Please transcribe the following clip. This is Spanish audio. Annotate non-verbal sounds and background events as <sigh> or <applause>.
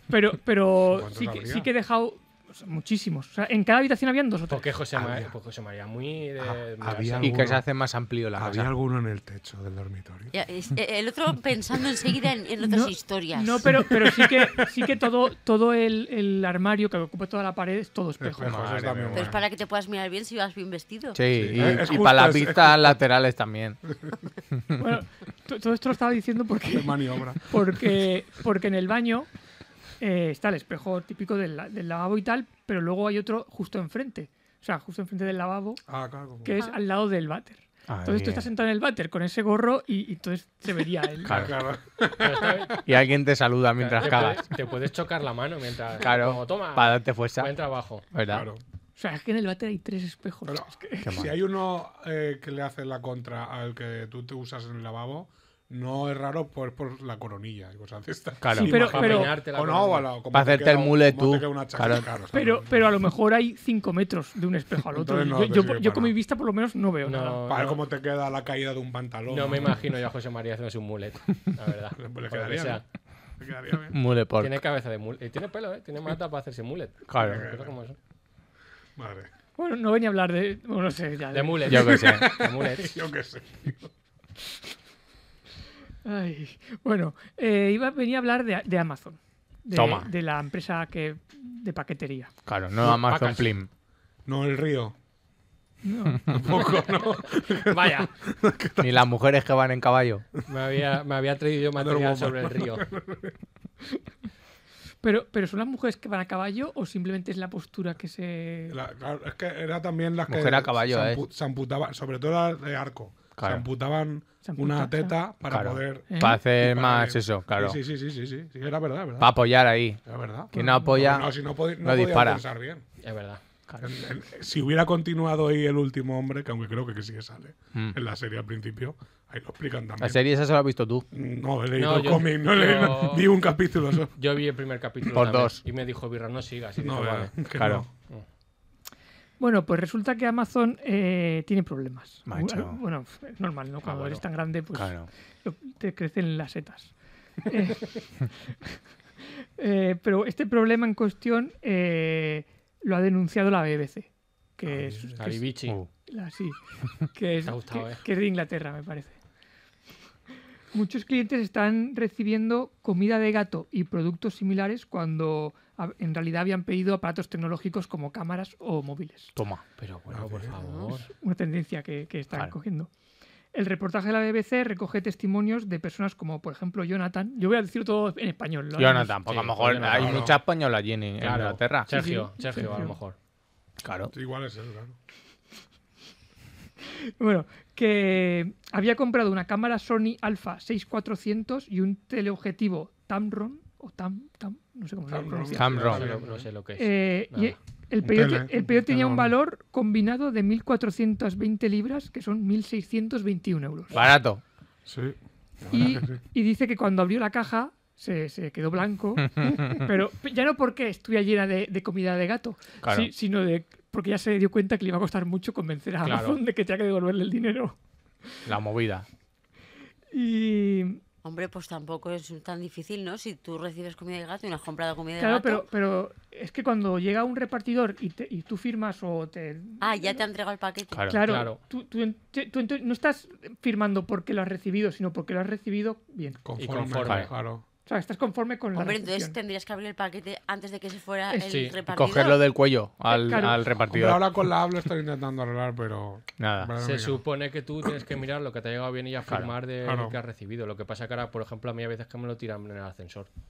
Pero, pero ¿Cuántos sí, que, habría? sí que he dejado o sea, muchísimos. O sea, en cada habitación habían dos o tres. Porque José, María, pues José María, muy de. Ah, mirarse. había- Y que se Alguno. hace más amplio la Había casa. alguno en el techo del dormitorio. Ya, es- eh, el otro pensando enseguida en, en otras No, historias. No, pero, pero sí que, sí que todo, todo el, el armario que ocupa toda la pared es todo espejo. Espejos, madre está mía. muy Pero es bueno. para que te puedas mirar bien si vas bien vestido. Sí, y, Eh, es y justo, para las es- es vistas laterales también. Bueno, to- todo esto lo estaba diciendo porque Qué maniobra. Porque, porque en el baño eh, está el espejo típico del, la- del lavabo y tal, pero luego hay otro justo enfrente. O sea, justo enfrente del lavabo, Ah, claro. como- que es al lado del váter. Entonces tú bien. estás sentado en el váter con ese gorro y, y entonces se vería él. Claro. Claro. Pero está- Y alguien te saluda <laughs> <laughs> mientras te, cagas. puedes, te puedes chocar la mano mientras. Claro, Como, toma. para darte fuerza. Buen trabajo. ¿Verdad? Claro. O sea, es que en el váter hay tres espejos. Pero- Es que- Si hay uno eh, que le hace la contra al que tú te usas en el lavabo, no es raro por, por la coronilla y cosas de estas. Claro. Sí, pero- Para pero- peinarte la o no, coronilla. o a la- como Para te hacerte queda el un- mule como te tú. queda una chaqueta, Claro. claro, o sea, Pero, no- pero a lo mejor hay cinco metros de un espejo al otro. Entonces no yo, te yo- sirve yo para con mi nada. vista por lo menos no veo nada. No, Para ver no, cómo te queda la caída de un pantalón. no me <laughs> imagino yo a José María haciéndose un mulet. La verdad. Le- le Por lo que quedaría, sea. ¿no? Te quedaría bien. Mule por. Tiene cabeza de mulet. Tiene pelo, ¿eh? Tiene mata para hacerse mulet. Claro. Cosas como eso. Madre. Bueno, no venía a hablar de. Bueno, no sé, ya. De mulet. Yo qué sé. <laughs> De mulet. Yo qué sé. Ay, bueno, eh, iba, venía a hablar de, de Amazon. De, Toma. de la empresa que, de paquetería. Claro, no Amazon Pacas. <laughs> Plim. No, el río. Vaya. Ni las mujeres que van en caballo. Me había, me había traído yo material sobre el río. Pero, pero ¿son las mujeres que van a caballo o simplemente es la postura que se. La- claro, es que era también las Mujer que a caballo, se, eh. ampu- se amputaban, sobre todo las de arco. Claro. Se amputaban Se amputa, una teta para Claro. poder. ¿Eh? Para hacer para- más eso, claro. Sí, sí, sí, sí, sí, sí. sí, Era verdad, verdad. Para apoyar ahí. Era verdad. Quien no apoya, No, si no, podi- no no podía dispara. pensar bien. Es verdad. Claro. El- el- Si hubiera continuado ahí el último hombre, que aunque creo que sí que sale Mm. en la serie al principio, ahí lo explican también. La serie esa solo la has visto Pues tú. No, he leído No, el yo- cómic, no he yo- <laughs> leído- vi un capítulo solo. Yo vi el primer capítulo. Por también, dos. Y me dijo Birra, no sigas. Y <laughs> No, dije, vea, vale. que Claro. no. Bueno, pues resulta que Amazon eh, tiene problemas. Macho. Bueno, es normal, ¿no? Cuando bueno. eres tan grande, pues Claro. lo- te crecen las setas. Eh, <laughs> eh, pero este problema en cuestión eh, lo ha denunciado la BBC. Que es, que es- Caribichi. Uh. <laughs> la- sí, que es, Te ha gustado, que- eh. que es de Inglaterra, me parece. Muchos clientes están recibiendo comida de gato y productos similares cuando a- en realidad habían pedido aparatos tecnológicos como cámaras o móviles. Toma. Pero bueno, por favor. Una tendencia que, que están Claro. cogiendo. El reportaje de la BBC recoge testimonios de personas como, por ejemplo, Jonathan. Yo voy a decir todo en español. ¿no? Jonathan, porque a Sí, lo mejor Jonathan, hay claro. mucha española allí en, en Claro. Inglaterra. Sergio, Sí, sí, Sergio, a lo Sergio. mejor. Claro. Igual es él, claro. Bueno, que había comprado una cámara Sony Alpha 6400 y un teleobjetivo Tamron o Tam, Tam, no Pues sé cómo se Tamron. pronuncia. No Camron. sé, lo- no sé lo que es. Eh, y Nada. el Un periodo, tele, el un periodo tenía Tamron. un valor combinado de 1420 libras, que son 1621 <laughs> euros. Barato. <laughs> Sí. Y, y dice que cuando abrió la caja se, se <laughs> quedó blanco, pero ya no porque estuviera llena de, de comida de gato, Claro. si- sino de porque ya se dio cuenta que le iba a costar mucho convencer a Claro. Amazon de que tenía que devolverle el dinero. La movida. Y Hombre, pues tampoco es tan difícil, ¿no? Si tú recibes comida de gato y no has comprado comida claro, de gato. pero, pero es que cuando llega un repartidor y, te- y tú firmas o te... Ah, ya te ha entregado el paquete. Claro. Claro, Claro. Tú, tú en- te- tú ento- no estás firmando porque lo has recibido, sino porque lo has recibido bien. Conforme, conforme. claro. O sea, estás conforme con la Hombre, entonces recepción. tendrías que abrir el paquete antes de que se fuera Eh, el sí, repartidor. Cogerlo del cuello al, Claro. al Pero repartidor. ahora con la habla están intentando arreglar, pero. Nada. Se Madre mía. supone que tú tienes que mirar lo que te ha llegado bien y ya firmar de claro. lo que has recibido. Lo que pasa que ahora, por ejemplo, a mí a veces que me lo tiran en el ascensor.